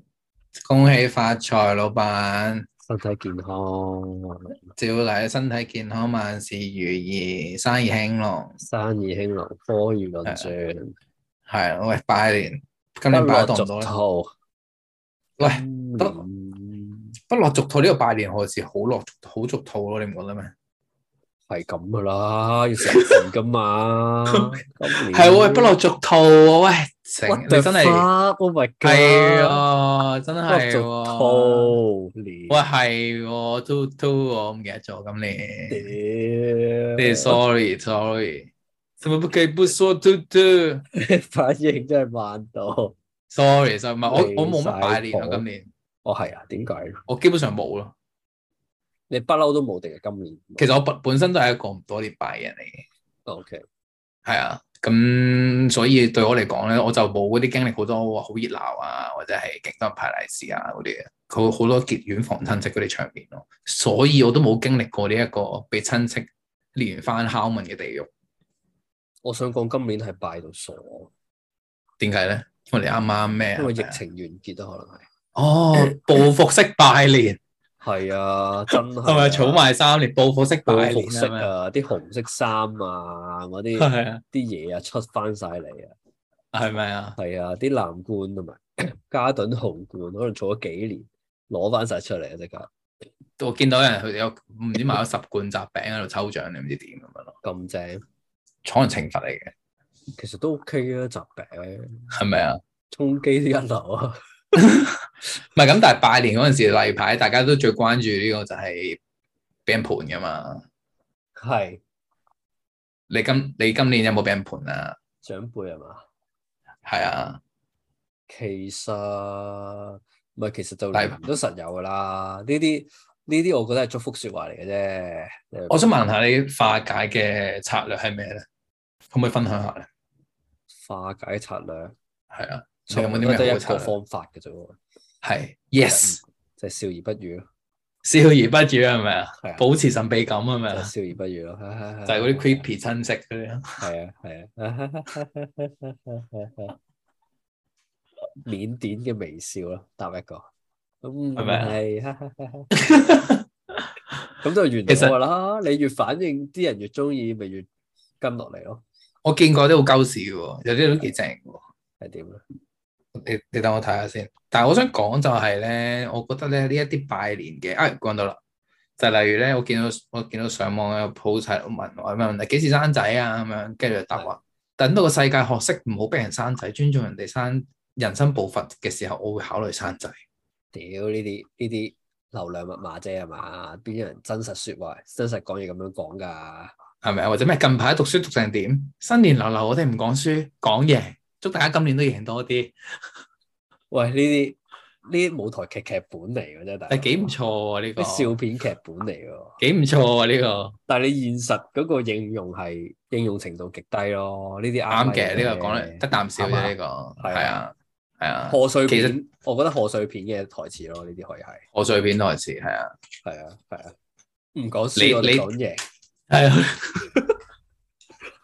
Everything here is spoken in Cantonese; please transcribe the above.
恭喜發財，老闆！身體健康，照例身體健康，萬事如意，生意興隆。生意興隆，科如輪轉，係喂，拜年，今年拜得多唔多咧？喂，喂得不落俗套呢個拜年何時好落俗好啊俗套咯？你唔覺得咩？係咁噶啦，要成年噶嘛，係喎，喂不落俗套喎，喂，成成你真係，Oh my God，係啊，真不落係喎。俗套，年喂，係喎，都都我唔記得咗今年。屌，你 sorry sorry，怎麼不可以不說嘟嘟？反應真係慢到， sorry，就唔係你我我冇乜拜晒年啊，譜今年哦係啊，點解？我基本上冇咯。你不嬲都冇定係今年其實我本本身都係一個唔多啲拜嘅人嚟嘅， ？O K，係啊。咁所以對我嚟講咧，我就冇嗰啲經歷好多哇好熱鬧啊，或者係勁多人派利是啊嗰啲嘅，佢好多結怨防親戚嗰啲場面咯。所以我都冇經歷過呢一個被親戚連番敲問嘅地獄。我想講今年係拜到傻，點解咧？因為你啱啱咩啊？因為疫情完結啊，可能係。哦，報復式拜年係啊，真係 係咪儲埋三年報復式好拜年紅色係咪？啊？啲紅色衫啊，嗰 啲係啊，啲嘢啊，出翻晒嚟啊！係咪啊？係啊，啲藍罐同埋 嘉頓紅罐，可能儲咗幾年，攞翻晒出嚟啊！即刻我見到有人佢有唔知買 咗十罐雜餅喺度抽獎，你唔知點咁樣咯，咁正，可能懲罰嚟嘅，其實都 OK 啊，集餅係咪啊？充機都一流啊！唔係咁，但係拜年嗰陣時例牌，大家都最關注呢個就係俾人盤噶嘛。係你今你今年有冇俾人盤啊？長輩係嘛？係啊，其實唔係，其實就係年年都實有噶啦。呢啲呢啲，我覺得係祝福説話嚟嘅啫。我想問下你化解嘅策略係咩咧？可唔可以分享下咧？化解策略，係啊，你從有冇來啲都咩好得嘅一個策略？方法嗯嘅啫喎。係 yes，就係笑而不語咯，笑而不語係咪啊？係啊，保持神秘感係咪就係啊？笑而不語咯，就係嗰啲 creepy 親戚嗰啲啊。係啊係啊，緬甸嘅微笑咯，答一個，咁係咪啊係，咁就完其實咗㗎啦。你越反應，啲人越中意，咪越跟落嚟咯，我見過啲好鳩屎嘅喎，有啲都幾正嘅喎。係點啊咧？你你等我睇下先。但係我想講就係咧，我覺得咧呢一啲拜年嘅，啊講到啦，就例如咧，我見到我見到上網有 post 喺度問我問你幾時生仔啊咁樣，跟住就答話等到個世界學識唔好逼人生仔，尊重人哋生人生步伐嘅時候，我會考慮生仔。屌呢啲呢啲流量密碼啫係嘛？邊有人真實説話、真實講嘢咁樣講㗎？係咪啊？或者咩？近排讀書讀成點？新年流流，我哋唔講書，講贏。祝大家今年都贏多啲，喂，呢啲呢啲舞台劇劇本嚟嘅啫，大佬係幾唔錯喎呢個啲，笑片劇本嚟喎。幾唔錯喎呢個。但係你現實嗰個應用係應用程度極低咯，呢啲啱啱嘅，呢個講嚟嚟得啖笑係嘛啫，呢個係係啊，係啊，賀歲其實片，我覺得賀歲片嘅台詞咯，呢啲可以係賀歲片台詞係啊，係啊係啊，唔講你輸我哋你講贏，係啊，